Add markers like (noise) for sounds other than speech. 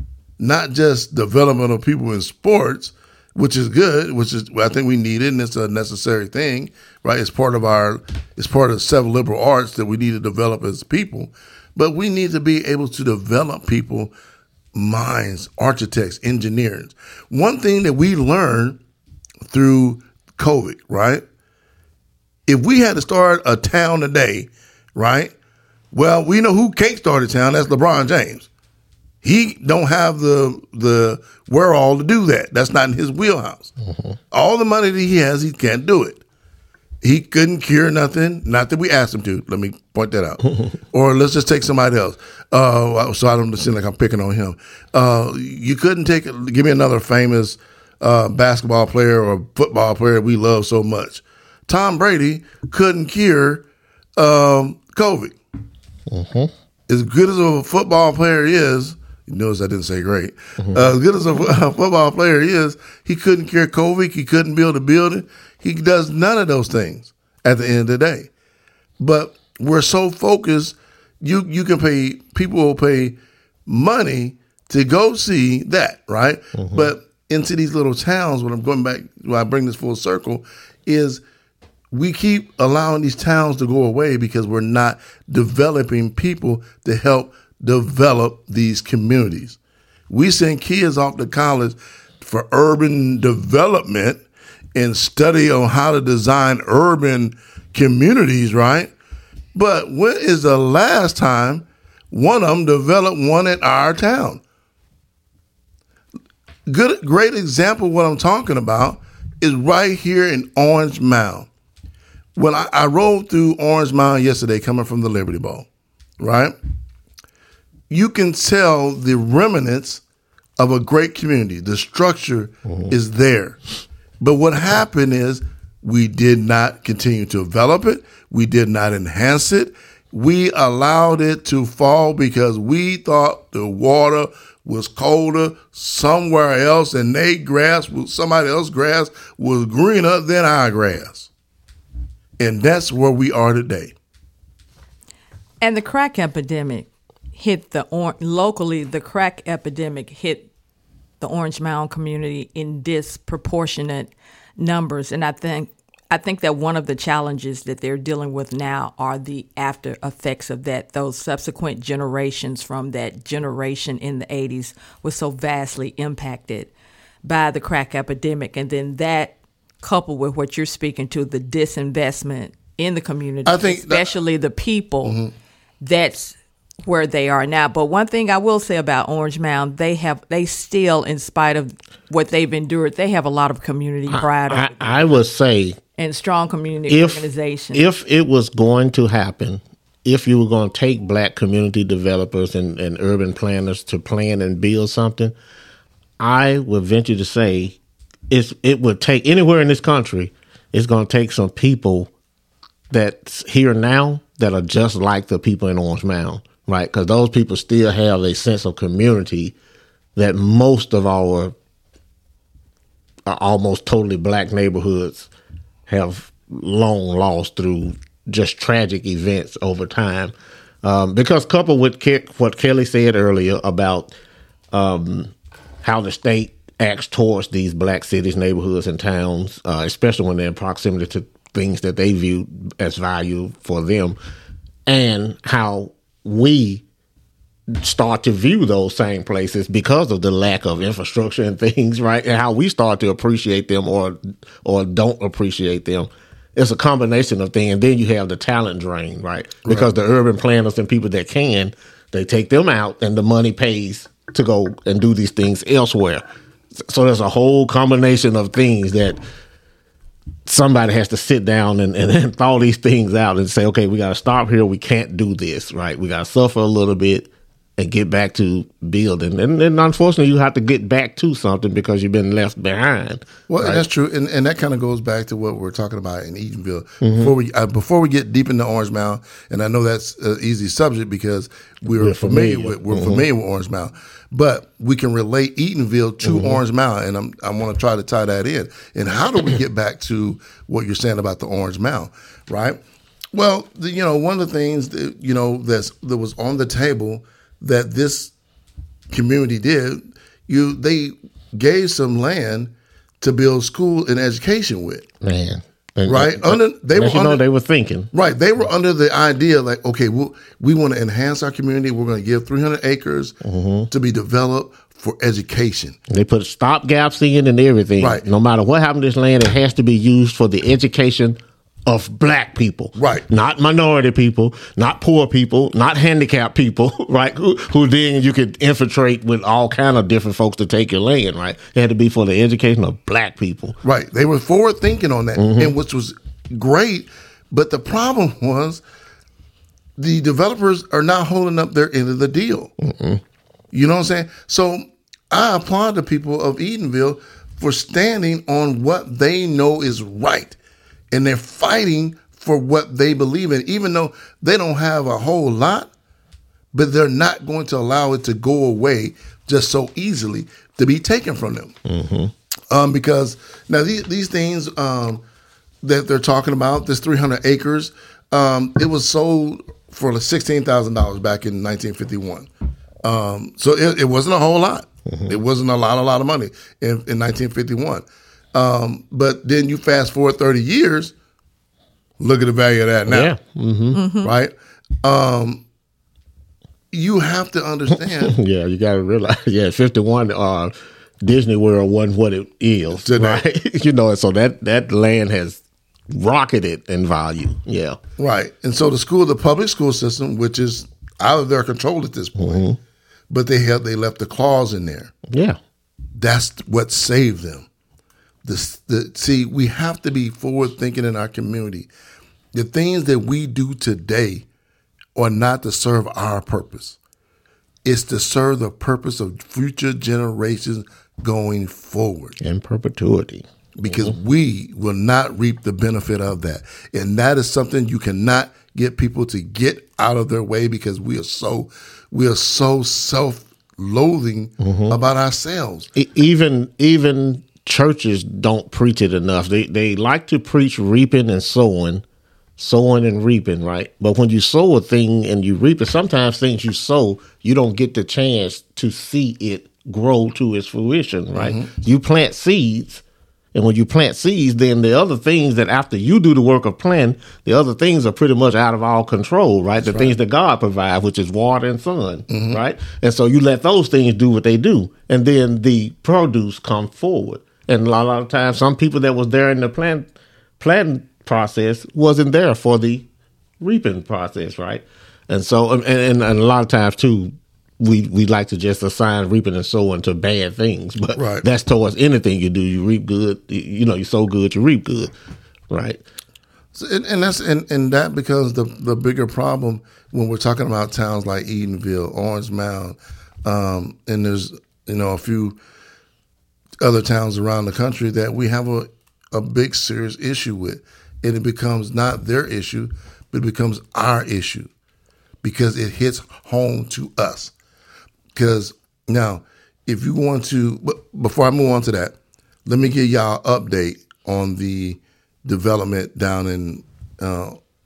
not just development of people in sports, which is good, which is I think we need it and it's a necessary thing, right? It's part of our it's part of several liberal arts that we need to develop as people. but we need to be able to develop people minds, architects, engineers. One thing that we learned through COVID, right? If we had to start a town today, right? Well, we know who can't start a town. That's LeBron James. He don't have the the all to do that. That's not in his wheelhouse. All the money that he has, he can't do it. He couldn't cure nothing. Not that we asked him to. Let me point that out. (laughs) or let's just take somebody else. Uh, so I don't seem like I'm picking on him. Uh, you couldn't take. Give me another famous uh, basketball player or football player we love so much. Tom Brady couldn't cure um, COVID. As good as a football player is, you notice I didn't say great. Uh, as good as a, (laughs) a football player is, he couldn't cure COVID. He couldn't build a building. He does none of those things at the end of the day. But we're so focused. You you can pay people will pay money to go see that, right? But into these little towns, when I'm going back, when I bring this full circle, is we keep allowing these towns to go away because we're not developing people to help develop these communities. We send kids off to college for urban development and study on how to design urban communities, right? But when is the last time one of them developed one in our town? Good, great example of what I'm talking about is right here in Orange Mound. When I, I rode through Orange Mound yesterday, coming from the Liberty Bowl, right? You can tell the remnants of a great community. The structure mm-hmm. is there. But what happened is we did not continue to develop it. We did not enhance it. We allowed it to fall because we thought the water was colder somewhere else and they grass was somebody else's grass was greener than our grass. And that's where we are today. And the crack epidemic hit the or- locally. The crack epidemic hit the Orange Mound community in disproportionate numbers, and I think I think that one of the challenges that they're dealing with now are the after effects of that. Those subsequent generations from that generation in the '80s was so vastly impacted by the crack epidemic, and then that coupled with what you're speaking to, the disinvestment in the community, I think that- Mm-hmm. especially the people. That's where they are now. But one thing I will say about Orange Mound, they have they still, in spite of what they've endured, they have a lot of community pride I, I would say and strong community if organization. if it was going to happen, if you were going to take black community developers and, and urban planners to plan and build something, I would venture to say it's it would take anywhere in this country, it's going to take some people that's here now that are just like the people in Orange Mound, right? Because those people still have a sense of community that most of our uh, almost totally black neighborhoods have long lost through just tragic events over time. Um, because coupled with Ke- what Kelly said earlier about um, how the state acts towards these black cities, neighborhoods, and towns, uh, especially when they're in proximity to things that they view as value for them, and how we start to view those same places because of the lack of infrastructure and things, (laughs) right? And how we start to appreciate them or or don't appreciate them. It's a combination of things. And then you have the talent drain, right? Because the urban planners and people that can, they take them out and the money pays to go and do these things elsewhere. So there's a whole combination of things that somebody has to sit down and, and, and (laughs) thaw these things out and say, okay, we got to stop here. We can't do this, right? We got to suffer a little bit and get back to building. And then unfortunately, you have to get back to something because you've been left behind. Well, that's true, and, and that kind of goes back to what we're talking about in Eatonville. Mm-hmm. Before we uh, before we get deep into Orange Mound, and I know that's an easy subject because we're, We're familiar, familiar. with we're mm-hmm. familiar with Orange Mound, but we can relate Eatonville to mm-hmm. Orange Mound, and I'm I want to try to tie that in. And how do we get back to what you're saying about the Orange Mound, right? Well, the, you know, one of the things that you know that's that was on the table that this community did, you they gave some land to build school and education with. Man, And- Right. and- Under- they were you know under- they were thinking. Right. They were under the idea like, okay, we we want to enhance our community. We're going to give 300 acres Mm-hmm. to be developed for education. They put stop gaps in and everything. Right. No matter what happened to this land, it has to be used for the education of black people. Right. Not minority people, not poor people, not handicapped people, (laughs) right? Who, who then you could infiltrate with all kind of different folks to take your land, right? It had to be for the education of black people. Right. They were forward thinking on that, Mm-hmm. and which was great. But the problem (laughs) was the developers are not holding up their end of the deal. You know what I'm saying? So I applaud the people of Eatonville for standing on what they know is right, and they're fighting for what they believe in, even though they don't have a whole lot. But they're not going to allow it to go away just so easily to be taken from them um, because now these these things um, that they're talking about, this 300 acres, um, it was sold for sixteen thousand dollars back in 1951. Um, so it, it wasn't a whole lot. It wasn't a lot, a lot of money in, in 1951. Um, but then you fast forward 30 years, look at the value of that now, Yeah. Mm-hmm. right? Um, you have to understand. (laughs) Yeah, you got to realize. (laughs) Yeah, fifty one. Uh, Disney World wasn't what it is, Today. right? (laughs) you know, so that that land has rocketed in value. Yeah, Right. And so the school, the public school system, which is out of their control at this point, but they have they left the clause in there. yeah, That's what saved them. This the see, we have to be forward thinking in our community. The things that we do today are not to serve our purpose. It's to serve the purpose of future generations going forward in perpetuity. because mm-hmm. we will not reap the benefit of that. And that is something you cannot get people to get out of their way because we are so we are so self-loathing mm-hmm. about ourselves. E- even even churches don't preach it enough. They they like to preach reaping and sowing, sowing and reaping, right? But when you sow a thing and you reap it, sometimes things you sow, you don't get the chance to see it grow to its fruition, right? Mm-hmm. You plant seeds. And when you plant seeds, then the other things that after you do the work of planting, the other things are pretty much out of our control, right? the things that God provides, which is water and sun, mm-hmm. right? And so you let those things do what they do, and then the produce come forward. And a lot, a lot of times, some people that was there in the plant planting process wasn't there for the reaping process, right? And so, and, and, and a lot of times too, we we like to just assign reaping and sowing to bad things, but Right. that's towards anything you do. You reap good, you, you know, you sow good, you reap good, right? So, and, and that's and, and that becomes the the bigger problem when we're talking about towns like Eatonville, Orange Mound, um, and there's you know a few other towns around the country that we have a a big serious issue with, and it becomes not their issue, but it becomes our issue because it hits home to us. Because now, if you want to, but before I move on to that, let me give y'all an update on the development down in uh,